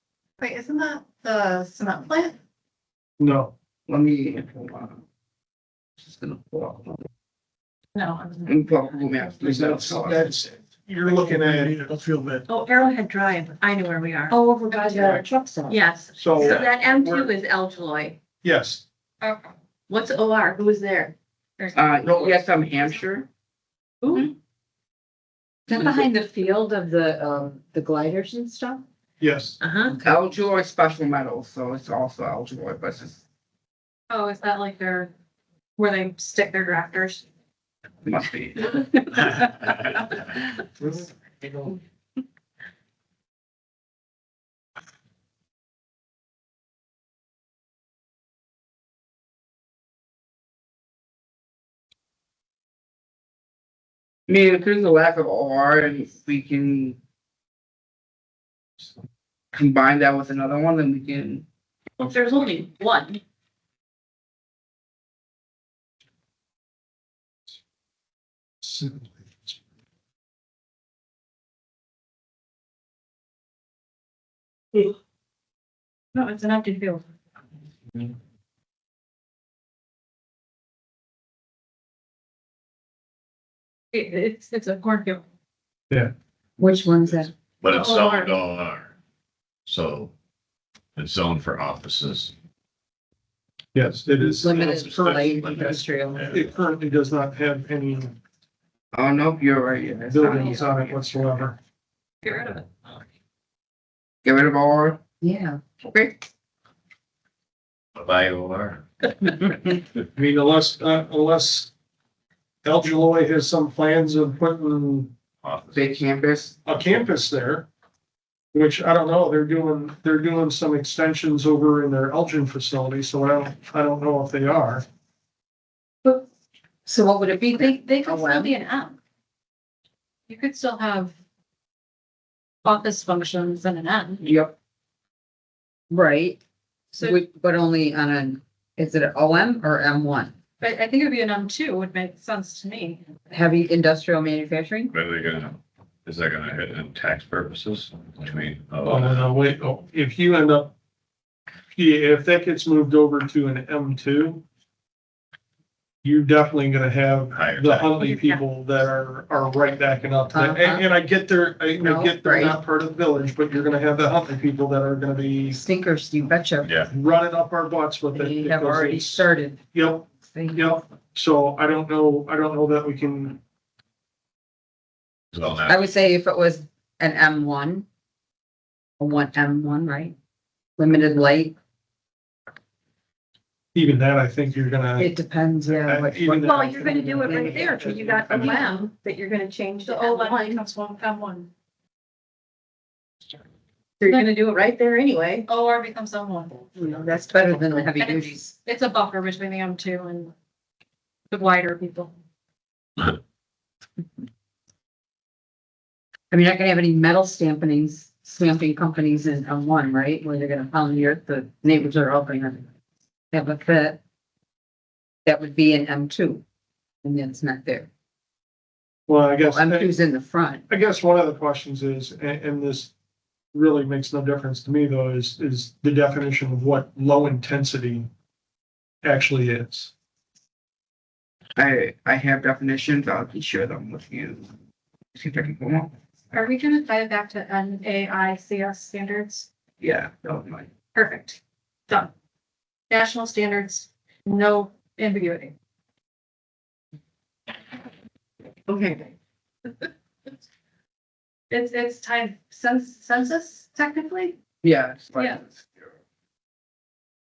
Wait, isn't that the cement plant? No, let me. Just gonna pull up. No. I'm- And Google Maps. Is that- that's- You're looking at, Oh, Arrowhead Drive, I know where we are. Oh, over by the truck stop. Yes, so so, that M two is Elgeloy. yes, Okay. What's O R? Who is there? Uh, no, yes, I'm Hampshire. Ooh, Is that behind the field of the, um, the gliders and stuff? yes. uh-huh. Eljoy Special Metals, so it's also Eljoy, but it's, Oh, is that like their, where they stick their drafters? it must be. I mean, if there's a lack of OR and we can combine that with another one, then we can, Well, There's only one. No, it's an empty field. It, it's, it's a cornfield. Which one's that? But it's Oh, zoned R. So it's zoned for offices. Yes, it is. Limited for light Limited. industrial. It currently does not have any oh, no, you're right. yeah, it's not- buildings on it whatsoever. Get rid of it. Get rid of OR, Yeah. okay? By OR. I mean, unless, uh, unless Elgeloy has some plans of putting office. Big campus, a campus there. Which I don't know, they're doing, they're doing some extensions over in their Elgin facility, so I don't, I don't know if they are. So what would it be? They, they A could still lab? be an app. You could still have office functions and an app. yep, Right, So, Would- but only on an, is it an OM or M one? but I think it'd be an M two would make sense to me. Heavy industrial manufacturing? But they're gonna, is that gonna hit in tax purposes between? Oh, no, no, wait, oh, if you end up, yeah, if that gets moved over to an M two, you're definitely gonna have Higher the tax. Huntley people that are, are right backing up. to that. Uh-huh. And, and I get their, I I get they're not part of the village, but you're gonna have the Huntley people that are gonna be Stinkers, you betcha. Yeah, running up our butts with it. They have because already it's- started. Yep, They- yep. So I don't know, I don't know that we can, well, I now, would say if it was an M one. A one, M one, right? Limited light, even that, I think you're gonna. it depends, yeah. what- Uh, even that, Well, I you're think gonna do it right there, so you got I the mean, lab that you're gonna change The to old O one one. becomes one M one. You're gonna do it right there anyway. OR becomes M one. you know, That's better than the heavy And it's- duties. It's a buffer between the M two and the wider people. I mean, I can have any metal stampings, stamping companies in, on one, right, where they're gonna pound the earth, the neighbors are all gonna have a fit. That would be in M two, and that's not there. Well, I guess. M two's in the front, I guess one of the questions is, and, and this really makes no difference to me though, is, is the definition of what low intensity actually is. I, I have definitions, I'll share them with you. See if I can pull them up, Are we gonna tie it back to N A I C S standards? yeah, that was mine. Perfect. Done. National standards, no ambiguity. okay, It's, it's tied cens- census technically? yeah. it's fine. Yeah.